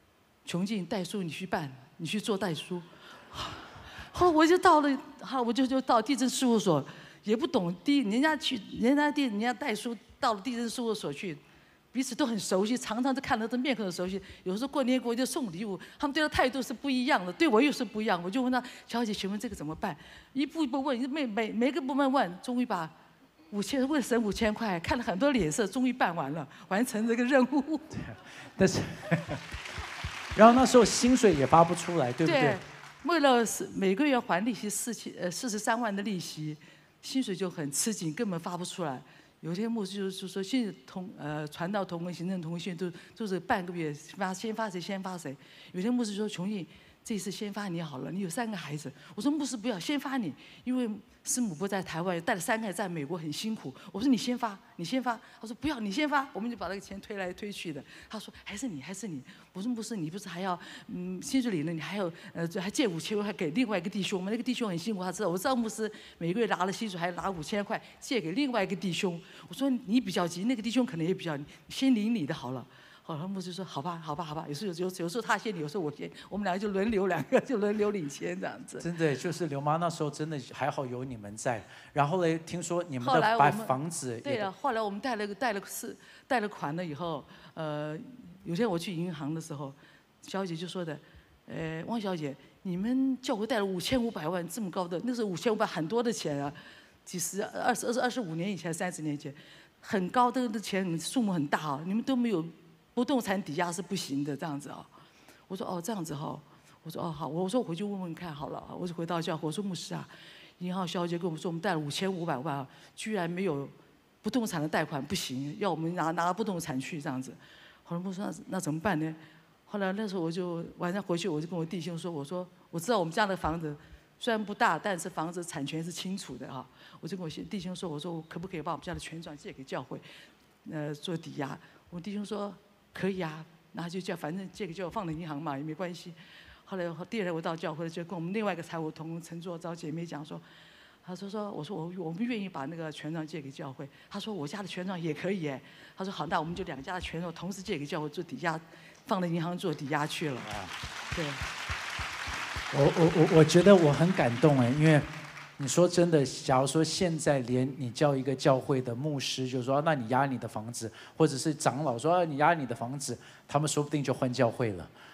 穷尽代书你去办，你去做代书。后来我就到了，好我就就到地震事务所，也不懂地，人家去人家地人家带书到了地震事务所去。彼此都很熟悉，常常都看到这面孔很熟悉。有时候过年过节送礼物，他们对他态度是不一样的，对我又是不一样。我就问他：“小姐，请问这个怎么办？”一步一步问，每每每个部门问，终于把五千为了省五千块，看了很多脸色，终于办完了，完成这个任务。对，但是，然后那时候薪水也发不出来，对不对？对，为了是每个月还利息四千呃四十三万的利息，薪水就很吃紧，根本发不出来。有些牧师就是说，现在同呃传道同工、行政同工都都是半个月发，先发谁先发谁。有些牧师说，琼印这次先发你好了，你有三个孩子。我说牧师不要先发你，因为。师母不在台湾，带了三个在美国很辛苦。我说你先发，你先发。他说不要，你先发，我们就把那个钱推来推去的。他说还是你，还是你。我说牧师，你不是还要嗯，薪水领了，你还要呃，还借五千块给另外一个弟兄吗？那个弟兄很辛苦，他知道。我知道牧师每个月拿了薪水，还拿五千块借给另外一个弟兄。我说你比较急，那个弟兄可能也比较，先领你的好了。好了，牧师说好吧，好吧，好吧。有时候有有时候他先领，有时候我先，我们两个就轮流，两个就轮流领钱这样子。真的，就是刘妈那时候真的还好有你们在。然后呢，听说你们的把房子。对了，后来我们贷了个贷了是贷了款了以后，呃，有天我去银行的时候，小姐就说的，呃，汪小姐，你们教会贷了五千五百万这么高的，那是五千五百很多的钱啊，几十、二十、二十、二十五年以前、三十年前，很高的的钱数目很大啊，你们都没有不动产抵押是不行的这样子啊。我说哦这样子哈，我说哦好，我说我回去问问看好了，我就回到教会，我说牧师啊，银行小姐跟我们说我们贷了五千五百万，居然没有不动产的贷款不行，要我们拿拿不动产去这样子。后来牧师说那那怎么办呢？后来那时候我就晚上回去，我就跟我弟兄说：“我说我知道我们家的房子虽然不大，但是房子产权是清楚的啊。”我就跟我弟兄说：“我说我可不可以把我们家的权转借给教会，呃，做抵押？”我弟兄说：“可以啊，然后就叫反正借给教会放在银行嘛，也没关系。”后来第二天我到教会就跟我们另外一个财务同工陈作找姐妹讲说：“她说说我说我我们愿意把那个权杖借给教会。”她说：“我家的权杖也可以。”哎，她说：“好，那我们就两家的权杖同时借给教会做抵押。”放在银行做抵押去了。对，我我我我觉得我很感动哎，因为你说真的，假如说现在连你叫一个教会的牧师，就是说那你押你的房子，或者是长老说你押你的房子，他们说不定就换教会了。